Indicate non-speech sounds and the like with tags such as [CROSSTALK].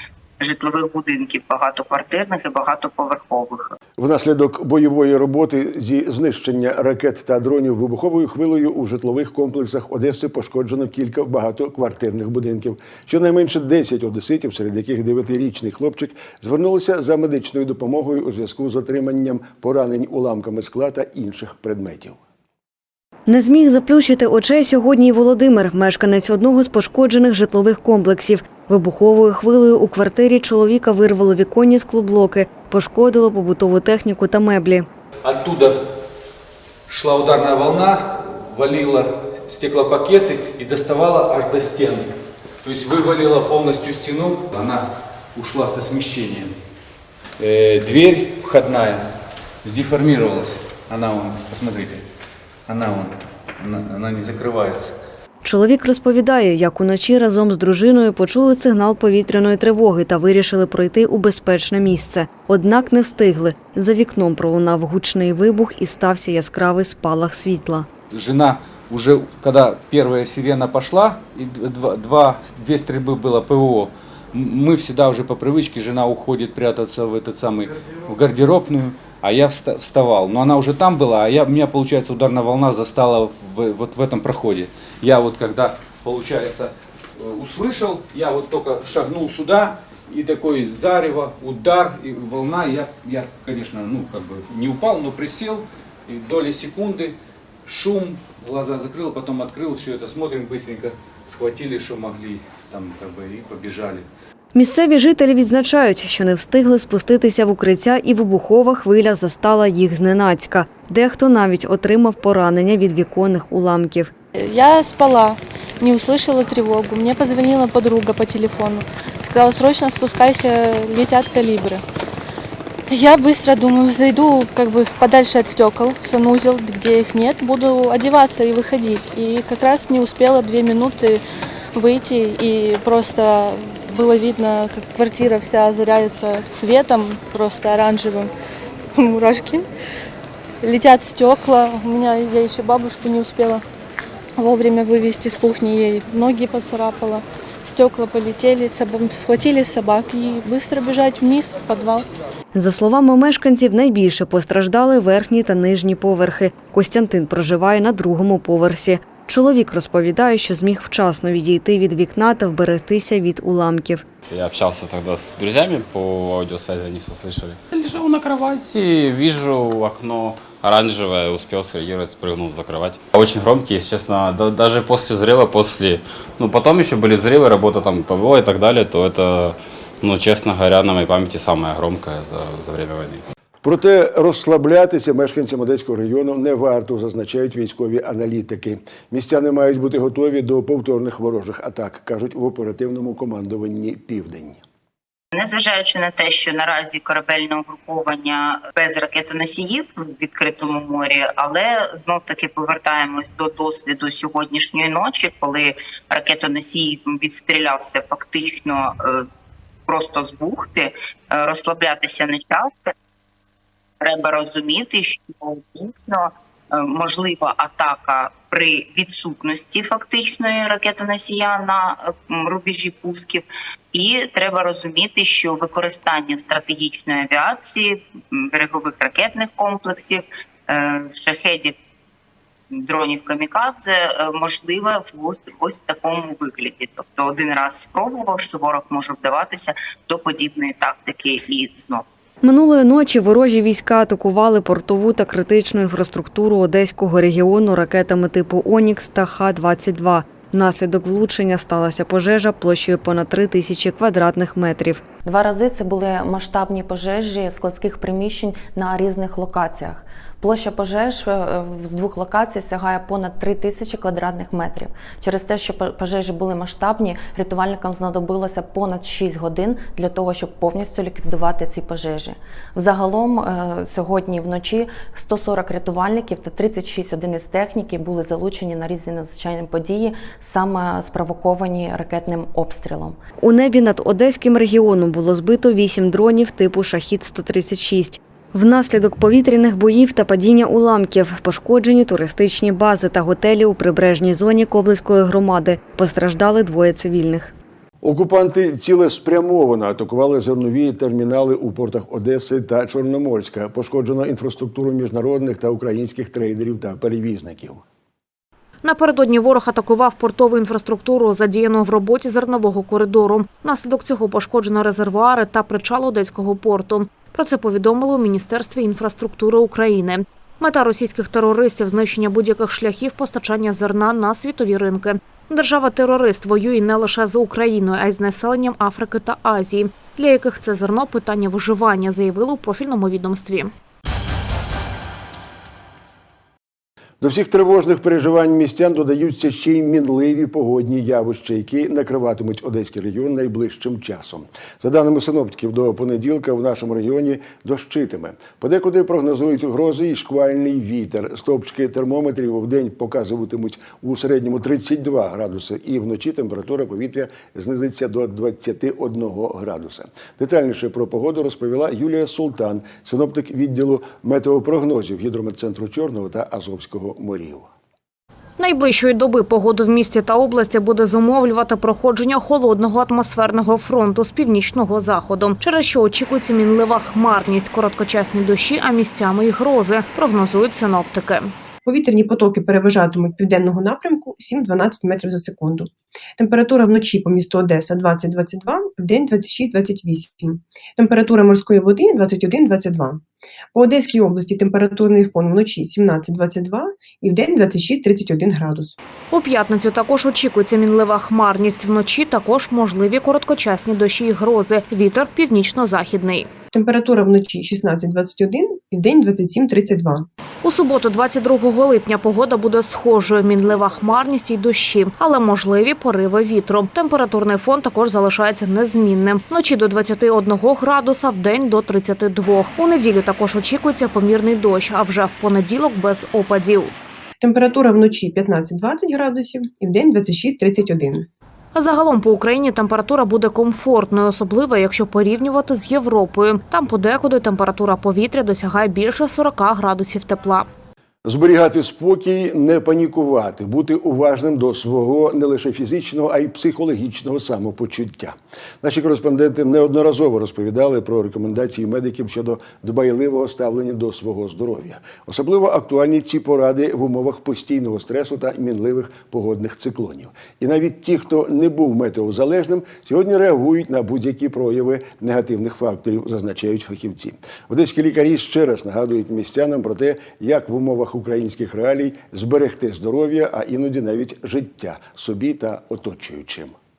житлових будинків, багатоквартирних і багатоповерхових. Внаслідок бойової роботи зі знищення ракет та дронів вибуховою хвилею у житлових комплексах Одеси пошкоджено кілька багатоквартирних будинків. Щонайменше 10 одеситів, серед яких 9-річний хлопчик, звернулися за медичною допомогою у зв'язку з отриманням поранень уламками скла та інших предметів. Не зміг заплющити очей сьогодні. Володимир, мешканець одного з пошкоджених житлових комплексів. Вибуховою хвилею у квартирі чоловіка вирвало віконні склоблоки, пошкодило побутову техніку та меблі. Оттуда йшла ударна волна, валила стеклопакети і доставала аж до стіни. Тобто вивалила повністю стіну. Вона ушла со сміщенням. Э, дверь входная сдеформировалась. Вона, посмотрите. Вона, вона, вона не закривається. Чоловік розповідає, як уночі разом з дружиною почули сигнал повітряної тривоги та вирішили пройти у безпечне місце. Однак не встигли. За вікном пролунав гучний вибух і стався яскравий спалах світла. Жена уже коли перша сирена пішла, і два, дві стрільби було ПВО. Мы всегда уже по привычке, жена уходит прятаться в этот самый, в гардеробную, а я вста- вставал. Но она уже там была, а я, меня, получается, ударная волна застала в, вот в этом проходе. Я вот когда, получается, э, услышал, я вот только шагнул сюда, и такой зарево, удар, и волна, я, я, конечно, ну, как бы не упал, но присел, и доли секунды, шум, глаза закрыл, потом открыл, все это смотрим быстренько, схватили, что могли, там якби, і побіжали. Місцеві жителі відзначають, що не встигли спуститися в укриття, і вибухова хвиля застала їх зненацька. Дехто навіть отримав поранення від віконних уламків. Я спала, не услышала тривогу. Мені позвонила подруга по телефону. Сказала, срочно спускайся, летять калібри. Я швидко думаю, зайду как бы подальше от стекол, в санузел, где их нет, буду одіватися і выходить. І якраз не успіла дві минуты выйти, и просто было видно, как квартира вся озаряется светом, просто оранжевым. [LAUGHS] Мурашки. Летят стекла. У меня я еще бабушку не успела вовремя вывести из кухни, ей ноги поцарапала. Стекла полетели, схватили собак і швидко біжать вниз в підвал. За словами мешканців, найбільше постраждали верхні та нижні поверхи. Костянтин проживає на другому поверсі. Чоловік розповідає, що зміг вчасно відійти від вікна та вберегтися від уламків. Я общался тогда з друзями по аудіосвязі. они все слышали. Я на кроваті. вижу окно оранжеве успел среагировать, спрыгнул за кровать. Очень громкий, если честно, да- даже после взрыва. Ну, потом еще були взрывы, робота там ПВО і так далі. то это, ну, честно говоря, на моей памяти самое за, за время війни. Проте розслаблятися мешканцям Одеського району не варто, зазначають військові аналітики. Містяни мають бути готові до повторних ворожих атак, кажуть в оперативному командуванні Південь. Незважаючи на те, що наразі корабельне угруповання без ракетоносіїв в відкритому морі, але знов таки повертаємось до досвіду сьогоднішньої ночі, коли ракетоносій відстрілявся фактично е, просто з бухти, е, розслаблятися не час. Треба розуміти, що дійсно е, можлива атака при відсутності фактичної ракетоносія на е, рубежі пусків. І треба розуміти, що використання стратегічної авіації, берегових ракетних комплексів, е, шахедів, дронів камікадзе можливе в ось, ось такому вигляді. Тобто, один раз спробував, що ворог може вдаватися до подібної тактики і знов. Минулої ночі ворожі війська атакували портову та критичну інфраструктуру одеського регіону ракетами типу Онікс та Х-22. Внаслідок влучення сталася пожежа площею понад 3 тисячі квадратних метрів. Два рази це були масштабні пожежі складських приміщень на різних локаціях. Площа пожеж е, з двох локацій сягає понад 3 тисячі квадратних метрів. Через те, що по- пожежі були масштабні, рятувальникам знадобилося понад 6 годин для того, щоб повністю ліквідувати ці пожежі. Взагалом е, сьогодні вночі 140 рятувальників та 36 одиниць техніки були залучені на різні надзвичайні події, саме спровоковані ракетним обстрілом. У небі над одеським регіоном було збито вісім дронів типу Шахід-136. Внаслідок повітряних боїв та падіння уламків пошкоджені туристичні бази та готелі у прибережній зоні Коблицької громади. Постраждали двоє цивільних. Окупанти цілеспрямовано атакували зернові термінали у портах Одеси та Чорноморська. Пошкоджено інфраструктуру міжнародних та українських трейдерів та перевізників. Напередодні ворог атакував портову інфраструктуру, задіяну в роботі зернового коридору. Внаслідок цього пошкоджено резервуари та причал Одеського порту. Про це повідомили у Міністерстві інфраструктури України. Мета російських терористів знищення будь-яких шляхів постачання зерна на світові ринки. Держава-терорист воює не лише з Україною, а й з населенням Африки та Азії, для яких це зерно питання виживання, заявили у профільному відомстві. До всіх тривожних переживань містян додаються ще й мінливі погодні явища, які накриватимуть Одеський регіон найближчим часом. За даними синоптиків, до понеділка в нашому регіоні дощитиме. Подекуди прогнозують грози і шквальний вітер. Стовпчики термометрів в день показуватимуть у середньому 32 градуси, і вночі температура повітря знизиться до 21 градуса. Детальніше про погоду розповіла Юлія Султан, синоптик відділу метеопрогнозів гідрометцентру Чорного та Азовського морів. Найближчої доби погоду в місті та області буде зумовлювати проходження холодного атмосферного фронту з північного заходу, через що очікується мінлива хмарність, короткочасні дощі, а місцями й грози, прогнозують синоптики. Повітряні потоки переважатимуть південного напрямку 7-12 метрів за секунду. Температура вночі по місту Одеса 20-22, в день 26-28. Температура морської води 21-22. По Одеській області температурний фон вночі 17-22 і в день 26-31 градус. У п'ятницю також очікується мінлива хмарність. Вночі також можливі короткочасні дощі й грози. Вітер північно-західний. Температура вночі 16-21 і в день 27-32. У суботу, 22 липня, погода буде схожою. Мінлива хмарність і дощі, але можливі пориви вітру. Температурний фон також залишається незмінним. Вночі до 21 градуса, в день до 32. У неділю також очікується помірний дощ, а вже в понеділок без опадів. Температура вночі 15-20 градусів і в день 26-31. Загалом по Україні температура буде комфортною, особливо якщо порівнювати з Європою. Там подекуди температура повітря досягає більше 40 градусів тепла. Зберігати спокій, не панікувати, бути уважним до свого не лише фізичного, а й психологічного самопочуття. Наші кореспонденти неодноразово розповідали про рекомендації медиків щодо дбайливого ставлення до свого здоров'я. Особливо актуальні ці поради в умовах постійного стресу та мінливих погодних циклонів. І навіть ті, хто не був метеозалежним, сьогодні реагують на будь-які прояви негативних факторів, зазначають фахівці. Одеські лікарі ще раз нагадують містянам про те, як в умовах українських реалій зберегти здоров'я, а іноді навіть життя собі та оточуючим.